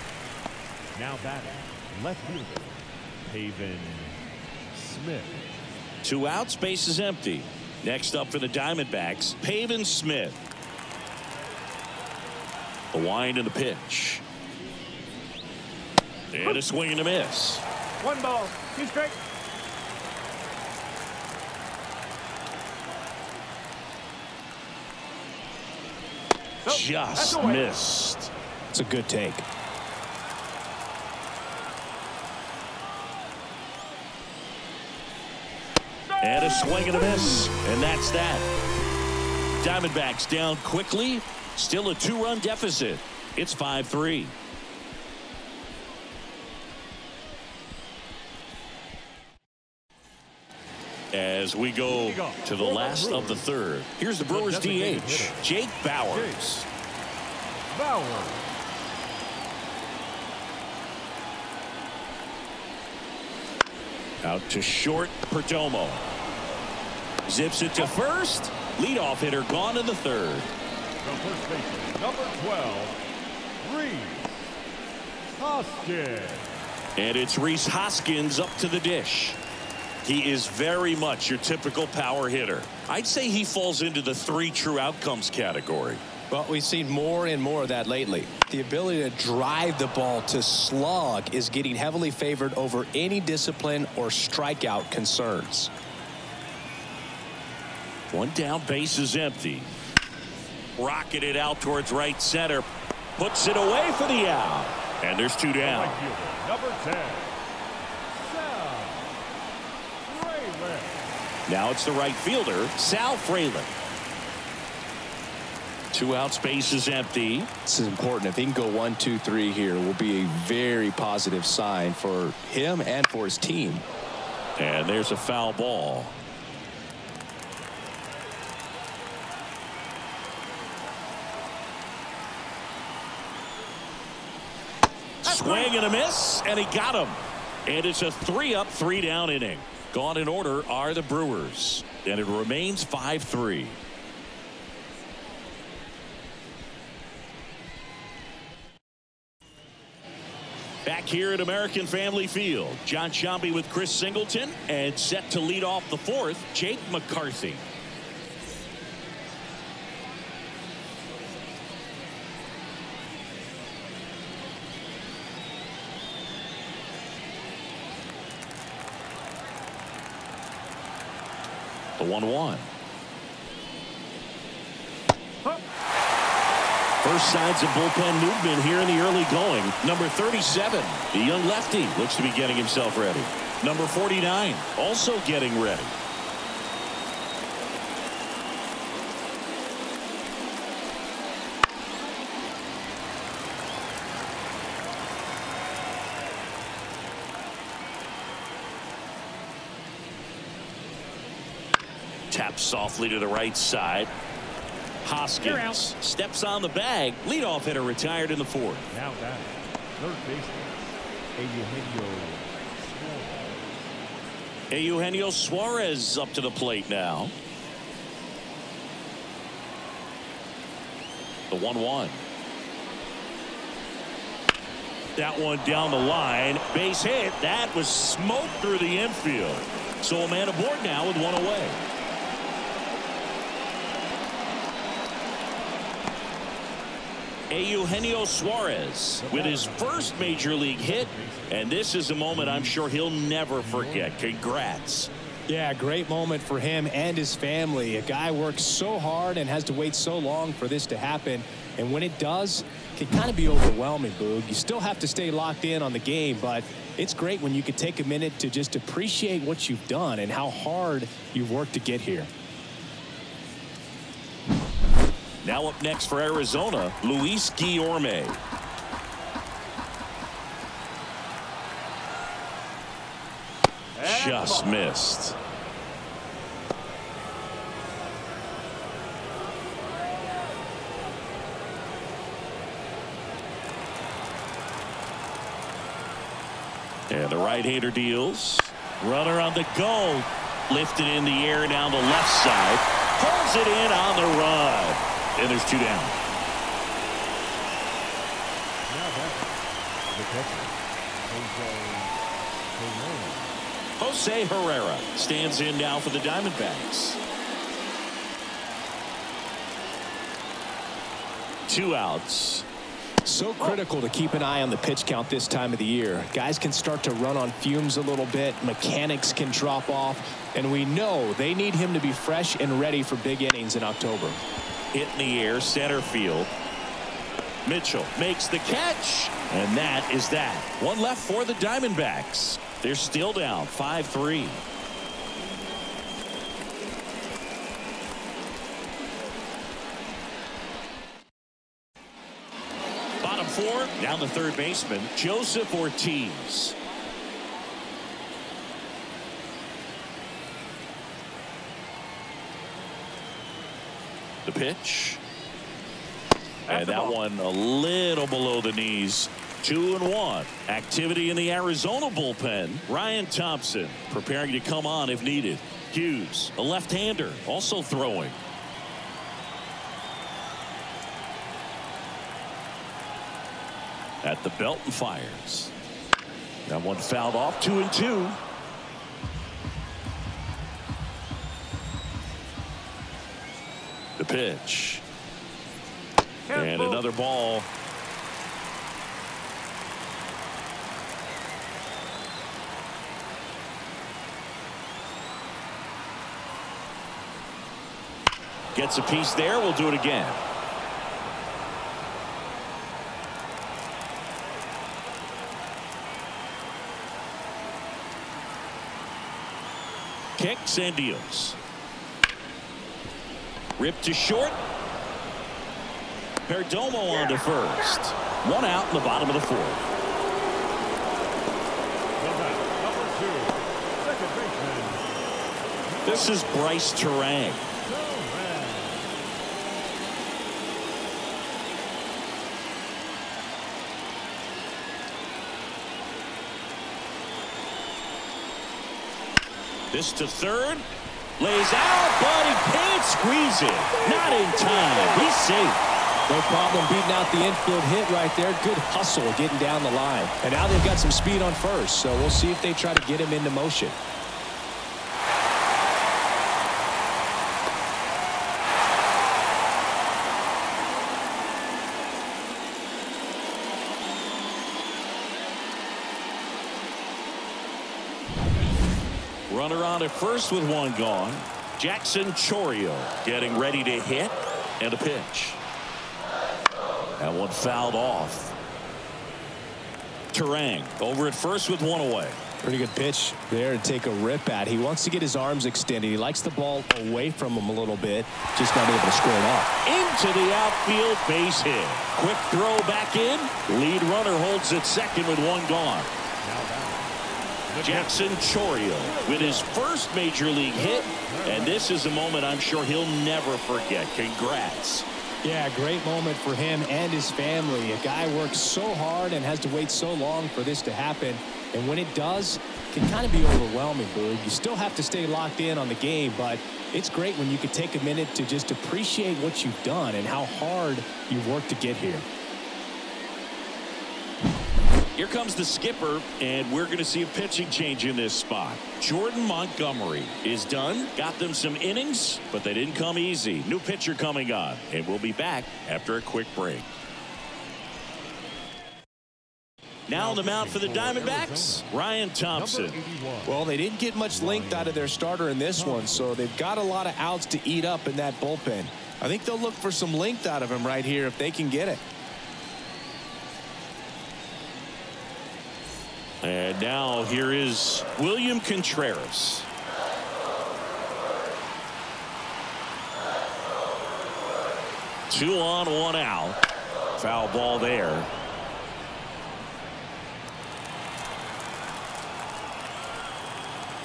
Now batting, left fielder, Pavin Smith. Two outs, base is empty. Next up for the Diamondbacks, Pavin Smith. The wind and the pitch. And a swing and a miss. One ball, two strike. Just missed. It's a good take. And a swing and a miss. And that's that. Diamondbacks down quickly. Still a two-run deficit. It's 5-3. As we go to the last of the third. Here's the Brewers DH, Jake Bauers. Bauer. Out to short, Perdomo. Zips it to first. Leadoff hitter gone to the third. First baseman, number 12, Rhys Hoskins. And it's Rhys Hoskins up to the dish. He is very much your typical power hitter. I'd say he falls into the three true outcomes category. Well, we've seen more and more of that lately. The ability to drive the ball to slug is getting heavily favored over any discipline or strikeout concerns. One down base is empty. Rocketed out towards right center. Puts it away for the out. And there's two down. Number 10, Sal Frelick. Now it's the right fielder, Sal Frelick. Two outs, base is empty. This is important. If he can go one, two, three here, will be a very positive sign for him and for his team. And there's a foul ball. Swing and a miss, and he got him. And it's a three up, three down inning. Gone in order are the Brewers. And it remains 5 3. Back here at American Family Field, Jon Sciambi with Chris Singleton and set to lead off the fourth, Jake McCarthy. 1 1. First signs of bullpen movement here in the early going. Number 37, the young lefty, looks to be getting himself ready. Number 49, also getting ready. Taps softly to the right side. Hoskins steps on the bag. Leadoff hitter retired in the fourth. Now that third baseman, Eugenio Suarez. Eugenio Suarez up to the plate now. The 1 1. That one down the line. Base hit. That was smoked through the infield. So a man aboard now with one away. Eugenio Suarez with his first major league hit. And this is a moment I'm sure he'll never forget. Congrats. Yeah, great moment for him and his family. A guy works so hard and has to wait so long for this to happen. And when it does, it can kind of be overwhelming, Boog. You still have to stay locked in on the game, but it's great when you can take a minute to just appreciate what you've done and how hard you've worked to get here. Now up next for Arizona, Luis Guillorme. Just missed. And the right-hander deals. Runner on the go. Lifted in the air down the left side. Pulls it in on the run. And there's two down. Now that the catcher, Jose Herrera. Jose Herrera stands in now for the Diamondbacks. Two outs. So critical to keep an eye on the pitch count this time of the year. Guys can start to run on fumes a little bit. Mechanics can drop off. And we know they need him to be fresh and ready for big innings in October. Hit in the air, center field. Mitchell makes the catch. And that is that. One left for the Diamondbacks. They're still down 5-3. Bottom four, down the third baseman, Joseph Ortiz. The pitch. And that one a little below the knees. Two and one. Activity in the Arizona bullpen. Ryan Thompson preparing to come on if needed. Hughes, a left-hander, also throwing. At the belt and fires. That one fouled off two and two. Pitch. And another ball. Gets a piece there. We'll do it again. Kicks and deals. Ripped to short. Perdomo on to first. One out in the bottom of the fourth. Number two, second baseman. This is Brice Turang. This to third. Lays out, but he can't squeeze it. Not in time. He's safe. No problem beating out the infield hit right there. Good hustle getting down the line. And now they've got some speed on first, so we'll see if they try to get him into motion. At first with one gone. Jackson Chourio getting ready to hit and a pitch. That one fouled off. Turang over at first with one away. Pretty good pitch there to take a rip at. He wants to get his arms extended. He likes the ball away from him a little bit. Just not able to square it off. Into the outfield base hit. Quick throw back in. Lead runner holds at second with one gone. Jackson Chourio with his first major league hit. And this is a moment I'm sure he'll never forget. Congrats. Yeah, great moment for him and his family. A guy works so hard and has to wait so long for this to happen. And when it does, it can kind of be overwhelming, Boog. You still have to stay locked in on the game, but it's great when you can take a minute to just appreciate what you've done and how hard you've worked to get here. Here comes the skipper, and we're going to see a pitching change in this spot. Jordan Montgomery is done. Got them some innings, but they didn't come easy. New pitcher coming on, and we'll be back after a quick break. Now on the mound for the Diamondbacks, Ryan Thompson. Well, they didn't get much length out of their starter in this one, so they've got a lot of outs to eat up in that bullpen. I think they'll look for some length out of him right here if they can get it. And now here is William Contreras. Two on, one out. Foul ball there.